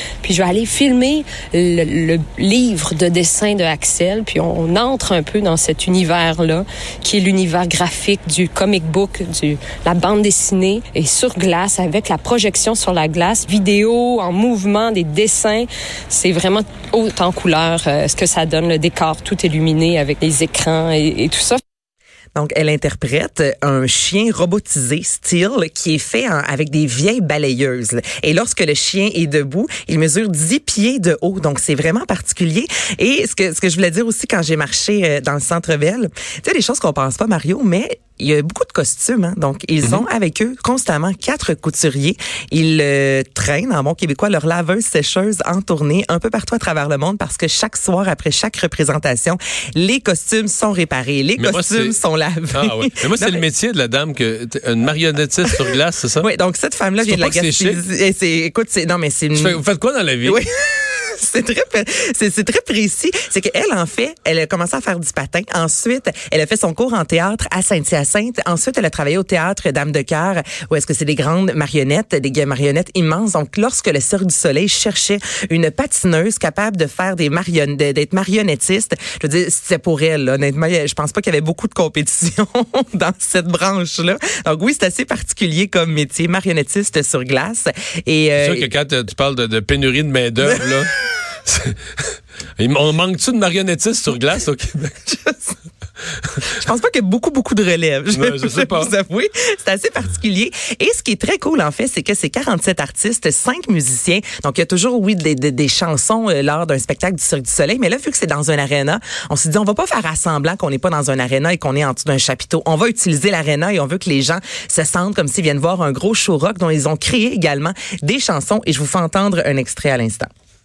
Puis je vais aller filmer le, le livre de dessin de Axel. Puis on, on entre un peu dans cet univers-là, qui est l'univers graphique du comic book, du la bande dessinée, et sur glace, avec la projection sur la glace, vidéo, en mouvement, des dessins. C'est vraiment haut en couleur euh, ce que ça donne, le décor tout illuminé avec les écrans et- et tout ça. Donc, elle interprète un chien robotisé, style, qui est fait en- avec des vieilles balayeuses. là. Et lorsque le chien est debout, il mesure 10 pieds de haut. Donc, c'est vraiment particulier. Et ce que, ce que je voulais dire aussi quand j'ai marché euh, dans le centre-ville, tu sais, des choses qu'on pense pas, Mario, mais il y a beaucoup de costumes. hein. Donc, Mhm. ils ont avec eux constamment quatre couturiers. Ils euh, traînent, en bon québécois, leur laveuse sécheuse en tournée un peu partout à travers le monde parce que chaque soir, après chaque représentation, les costumes sont réparés. Les Mais moi, costumes c'est- sont lavés. Ah ouais. Mais moi, c'est le métier de la dame que t'es une marionnettiste sur glace, c'est ça? Oui, donc cette femme-là Tu vient de la trouves pas que c'est Gaspésie. Et c'est- Écoute, c'est non mais c'est une- Tu fais- vous faites quoi dans la vie? Oui. C'est très, pré- c'est, c'est très précis. C'est qu'elle, en fait, elle a commencé à faire du patin. Ensuite, elle a fait son cours en théâtre à Sainte-Hyacinthe. Ensuite, elle a travaillé au théâtre Dame de Cœur, où est-ce que c'est des grandes marionnettes, des gu- marionnettes immenses. Donc, lorsque le Cirque du Soleil cherchait une patineuse capable de faire des marionnettes, d'être marionnettiste, je veux dire, c'était pour elle, là. honnêtement. il y a- Je pense pas qu'il y avait beaucoup de compétition dans cette branche-là. Donc, oui, c'est assez particulier comme métier, marionnettiste sur glace. Et, C'est euh, sûr que quand euh, tu parles de, de pénurie de main-d'œuvre, là. c'est- Il- On manque-tu de marionnettistes sur glace au Québec? Je pense pas qu'il y ait beaucoup, beaucoup de relèves. Ouais, je sais pas. Vous avouer. C'est assez particulier. Et ce qui est très cool, en fait, c'est que c'est 47 artistes, 5 musiciens. Donc, il y a toujours, oui, des, des- des chansons euh, lors d'un spectacle du Cirque du Soleil. Mais là, vu que c'est dans un aréna, on s'est dit, on va pas faire à semblant qu'on n'est pas dans un aréna et qu'on est en dessous d'un chapiteau. On va utiliser l'aréna et on veut que les gens se sentent comme s'ils viennent voir un gros show rock dont ils ont créé également des chansons. Et je vous fais entendre un extrait à l'instant.